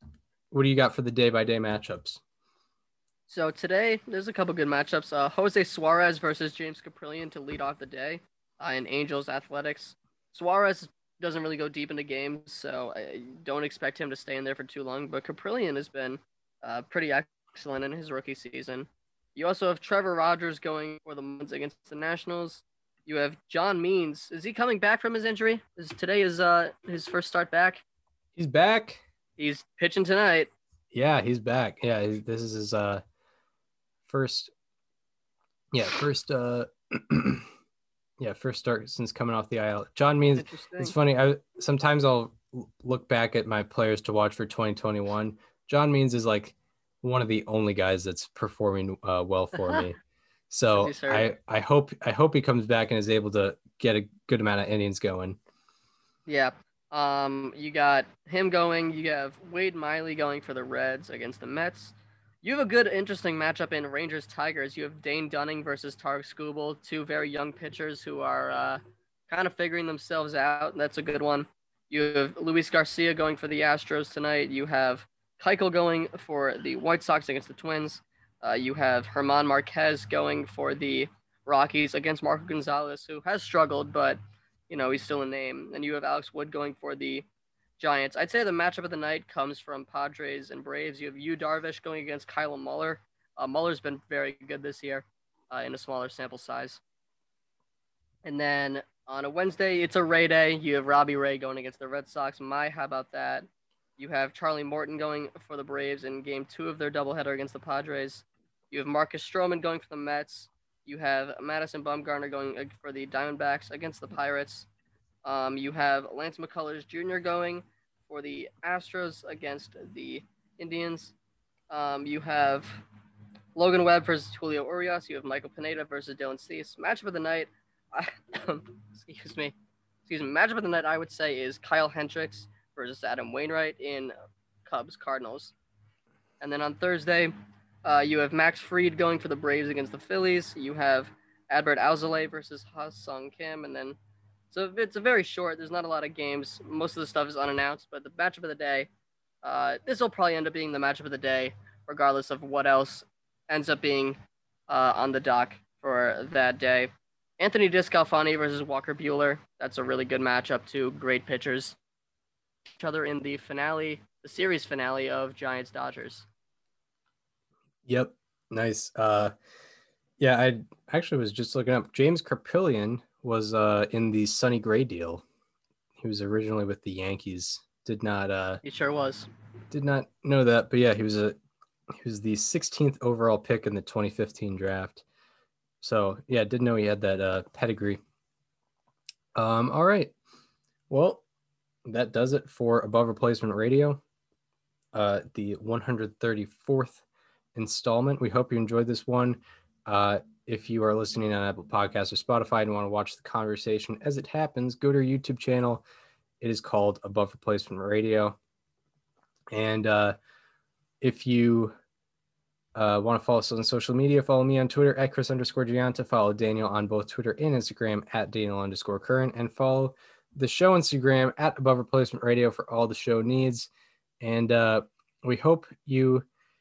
what do you got for the day by day matchups? So today, there's a couple good matchups. Uh, Jose Suarez versus James Kaprielian to lead off the day uh, in Angels Athletics. Suarez doesn't really go deep into games, so I don't expect him to stay in there for too long. But Kaprielian has been uh, pretty excellent in his rookie season. You also have Trevor Rogers going for the Marlins against the Nationals. You have John Means. Is he coming back from his injury? Is today is uh his first start back? He's back. He's pitching tonight. Yeah, he's back. Yeah, this is his uh first. Yeah, first. uh Yeah, first start since coming off the IL. John Means. It's funny. I sometimes I'll look back at my players to watch for 2021. John Means is like one of the only guys that's performing uh, well for me. So I I hope I hope he comes back and is able to get a good amount of innings going. Yeah. Um, you got him going. You have Wade Miley going for the Reds against the Mets. You have a good, interesting matchup in Rangers Tigers. You have Dane Dunning versus Tarik Skubal, two very young pitchers who are uh, kind of figuring themselves out. That's a good one. You have Luis Garcia going for the Astros tonight. You have Keuchel going for the White Sox against the Twins. Uh, you have German Marquez going for the Rockies against Marco Gonzalez, who has struggled, but you know he's still a name. And you have Alex Wood going for the Giants. I'd say the matchup of the night comes from Padres and Braves. You have Yu Darvish going against Kyle Muller. Uh, Muller's been very good this year uh, in a smaller sample size. And then on a Wednesday, it's a Ray day. You have Robbie Ray going against the Red Sox. My, how about that? You have Charlie Morton going for the Braves in game two of their doubleheader against the Padres. You have Marcus Stroman going for the Mets. You have Madison Bumgarner going for the Diamondbacks against the Pirates. Um, you have Lance McCullers Jr. going for the Astros against the Indians. Um, you have Logan Webb versus Julio Urias. You have Michael Pineda versus Dylan Cease. Matchup of the night, I, excuse me, excuse me. Matchup of the night I would say is Kyle Hendricks versus Adam Wainwright in Cubs Cardinals. And then on Thursday, uh, you have Max Fried going for the Braves against the Phillies. You have Adbert Alzolay versus Ha Sung Kim, and then so it's a very short. There's not a lot of games. Most of the stuff is unannounced, but the matchup of the day, uh, this will probably end up being the matchup of the day, regardless of what else ends up being uh, on the dock for that day. Anthony DeSclafani versus Walker Buehler. That's a really good matchup. Two great pitchers. Each other in the finale, the series finale of Giants Dodgers. Yep, nice. Uh, yeah, I actually was just looking up. James Kaprielian was uh in the Sonny Gray deal. He was originally with the Yankees. Did not uh He sure was. did not know that, but yeah, he was a he was the 16th overall pick in the 2015 draft. So yeah, didn't know he had that uh, pedigree. Um, all right, well, that does it for Above Replacement Radio, uh, the 134th installment. We hope you enjoyed this one. Uh, if you are listening on Apple Podcasts or Spotify and want to watch the conversation as it happens, go to our YouTube channel It is called Above Replacement Radio. And uh, if you uh, want to follow us on social media, follow me on Twitter at Chris underscore Gianta. Follow Daniel on both Twitter and Instagram at Daniel underscore current. And follow the show Instagram at Above Replacement Radio for all the show needs. And uh, we hope you